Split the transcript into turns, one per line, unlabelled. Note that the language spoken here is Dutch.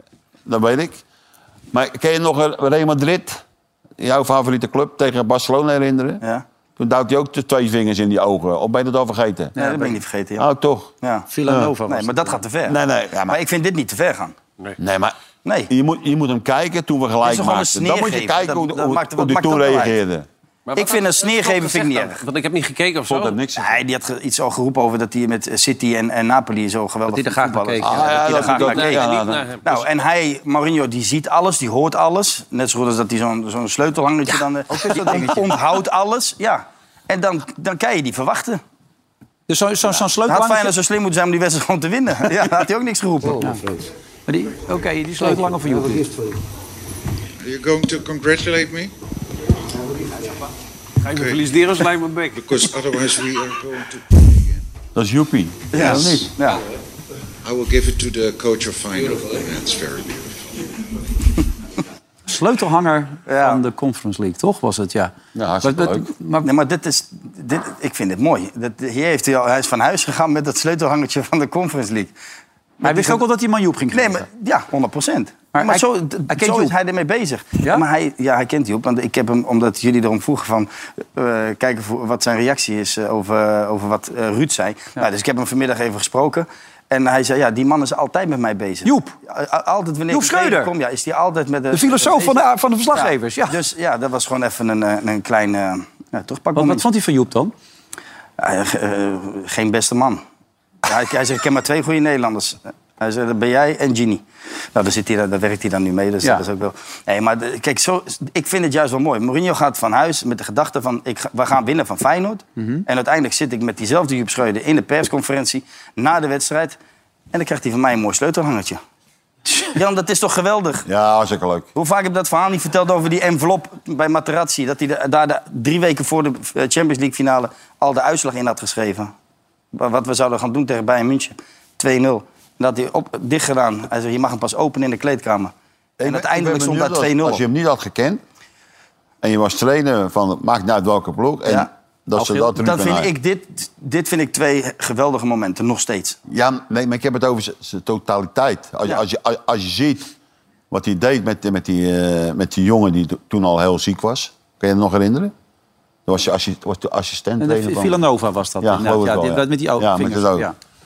hebt. Dat weet ik. Maar ken je nog een Real Madrid, jouw favoriete club, tegen Barcelona herinneren?
Ja.
Toen duwt hij ook de twee vingers in die ogen. Of ben je dat al vergeten?
Nee, dat ben ik niet vergeten. Ja.
Oh, toch?
Ja.
Villanova was
Nee, maar dat gaat te ver.
Nee, nee, ja,
Maar ik vind dit niet te ver gaan.
Nee, maar
Nee.
Je, moet, je moet hem kijken toen we
Dit
gelijk
is gewoon een
maakten.
sneer
Dan moet je
geven.
kijken hoe,
Dat-
de-
dat
hoe,
maakt-
hoe
wat
die
maakt dat
toen
nou uit?
reageerde.
Maar
Ik
wat
vind
had-
een sneer geven vind ik niet
Zeg dan,
erg.
Want ik heb niet gekeken of zo.
Oh.
Hij die had ge- iets al geroepen over dat hij met eh, City en, en Napoli zo geweldig
Dat hij er graag naar
voetballen.
keek,
dat hij
ja.
er
Ah, ja,
graag
dat-
naar
dat-
keek.
ja,
En die-
nou,
Nou, en hij, Mourinho, die ziet alles, die hoort alles. Net zo goed als dat hij zo'n zo'n sleutelhangertje dan... eh, die on- onthoudt alles, ja. En dan, dan kan je die verwachten.
Dus zo'n
Nou,
zo, zo'n
Dan had
sleutelhanger...
Feyenoord zo slim moeten zijn om die wedstrijd gewoon te winnen. Ja, dan had hij ook niks geroepen.
Maar die- Oké, die sleutelhanger voor jou.
Are you going to congratulate me?
Ga je me feliciteren, slijm mijn bek.
Because otherwise we are going to.
Dat is Joepie.
Ja,
Dat niet.
Ja.
I will give it to the coach of Feyenoord. That's very beautiful.
Sleutelhanger van de Conference League, toch? Was het, ja.
Ja, hartstikke
Maar- maar-
leuk.
Maar,
Nee, maar dit is, dit, ik vind dit mooi. Dat, hier heeft hij, al, hij is van huis gegaan met dat sleutelhangertje van de Conference League.
hij wist ook al dat hij Manjoep ging
Nee,
krijgen.
maar ja, 100 procent. Maar,
hij-
zo, d-
hij kent
zo
Joep.
is hij ermee bezig.
Ja?
Maar hij, ja, hij kent Joep. Want ik heb hem, omdat jullie erom vroegen van... eh, kijken voor, wat zijn reactie is eh, over, over wat eh, Ruud zei. Nou, dus ik heb hem vanmiddag even gesproken. En hij zei, ja, die man is altijd met mij bezig.
Joep.
Al- al- Altijd wanneer
Joep
ik tegen
Schreuder.
kom, ja, is hij altijd met...
De filosoof van de, van de verslaggevers,
verslaggevers.
ja.
Dus ja, dat was gewoon even een, eh, een klein eh nou,
Wat,
terugpakmoment.
wat vond hij van Joep dan?
Ja, eh, ge- eh, geen beste man. Ja, hij, hij zegt, ik ken maar twee goede Nederlanders. Hij zei, dat ben jij en Genie. Nou, daar, zit hij, dan- daar werkt hij dan nu mee, dus
Ja.
dat is ook wel... Nee, maar de- kijk, zo, ik vind het juist wel mooi. Mourinho gaat van huis met de gedachte van... Ik ga- we gaan winnen van Feyenoord. En uiteindelijk zit ik met diezelfde Joep Schreuder in de persconferentie... na de wedstrijd. En dan krijgt hij van mij een mooi sleutelhangertje. Jan, dat is toch geweldig?
Ja, hartstikke leuk.
Hoe vaak heb ik dat verhaal niet verteld over die envelop bij Materazzi? Dat hij de- daar de- drie weken voor de eh, Champions League finale al de uitslag in had geschreven. Wa- Wat we zouden gaan doen tegen Bayern München. 2-0. En Dat had hij op, dicht gedaan. Hij zei, je mag hem pas openen in de kleedkamer. En uiteindelijk stond daar 2-0.
Als, als je
op.
hem niet had gekend en je was trainer van het maakt niet uit welke ploeg. En
Ja.
dat ze
Algeel.
dat er niet
Dat
van
vind
uit-
ik, dit, dit vind ik twee geweldige momenten, nog steeds.
Ja, nee, maar ik heb het over z- zijn totaliteit. Als, je- als, je, als, als je ziet wat hij deed met, met, die, eh, met die jongen die to- toen al heel ziek was. Kun je je nog herinneren? Dan was je, assi- was de assistent
En de
trainer
Vi-
van...
Villanova was dat.
Ja,
inderdaad.
geloof ik
Ja,
wel,
die- dat met die oude
ja,
vingers,
Met het ook.
ja.